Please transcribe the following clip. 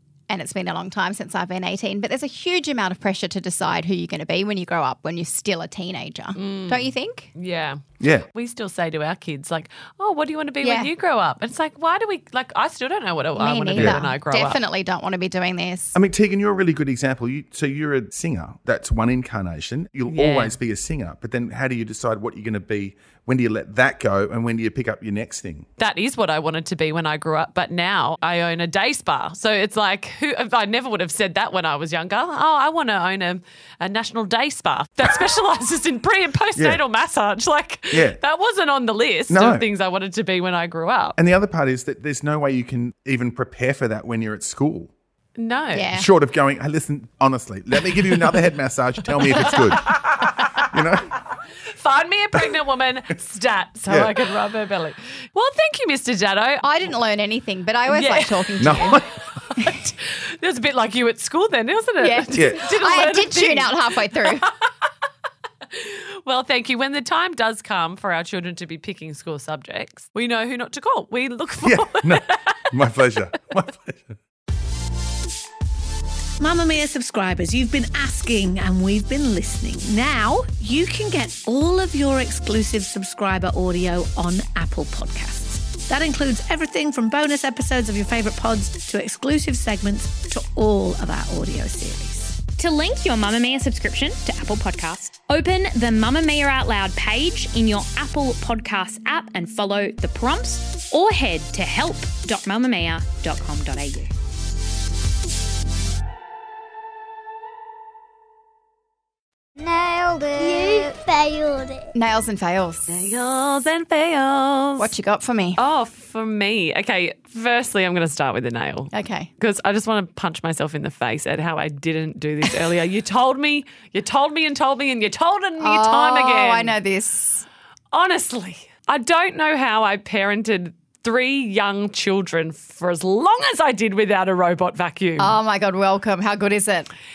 and it's been a long time since I've been 18, but there's a huge amount of pressure to decide who you're going to be when you grow up, when you're still a teenager. Don't you think? Yeah. Yeah. We still say to our kids, like, oh, what do you want to be Yeah. when you grow up? And it's like, why do we, like, I still don't know what I, I Me want to be neither. when I grow up. Definitely don't want to be doing this. I mean, Tegan, you're a really good example. You, so you're a singer. That's one incarnation. You'll Yeah. always be a singer. But then, how do you decide what you're going to be? When do you let that go? And when do you pick up your next thing? That is what I wanted to be when I grew up. But now I own a day spa. So it's like, who, I never would have said that when I was younger. Oh, I want to own a, a national day spa that specializes in pre and postnatal massage. Like, Yeah. that wasn't on the list No. of things I wanted to be when I grew up. And the other part is that there's no way you can even prepare for that when you're at school. no. Yeah. Short of going, hey, listen, honestly, let me give you another head massage. Tell me if it's good. You know? Find me a pregnant woman, stat, so Yeah. I can rub her belly. Well, thank you, Oh, Mr. Dado. I didn't learn anything, but I always Yeah. like talking to No. you. it was a bit like you at school then, wasn't it? Yeah. Yeah. Didn't learn I a did thing. tune out halfway through. Well, thank you. When the time does come for our children to be picking school subjects, we know who not to call. We look for. Yeah. No. My pleasure. My pleasure. Mamma Mia subscribers, you've been asking and we've been listening. Now you can get all of your exclusive subscriber audio on Apple Podcasts. That includes everything from bonus episodes of your favourite pods to exclusive segments to all of our audio series. To link your Mamma Mia subscription to Apple Podcasts, open the Mamma Mia Out Loud page in your Apple Podcasts app and follow the prompts or head to help.mamamia.com.au. Nailed it. You failed it. Nails and fails. Fails and fails. What you got for me? Oh, for me. Okay, firstly, I'm going to start with the nail. Okay. Because I just want to punch myself in the face at how I didn't do this earlier. you told me, you told me and told me and you told me time again. Oh, I know this. Honestly, I don't know how I parented three young children for as long as I did without a robot vacuum. Oh my god, welcome. How good is it?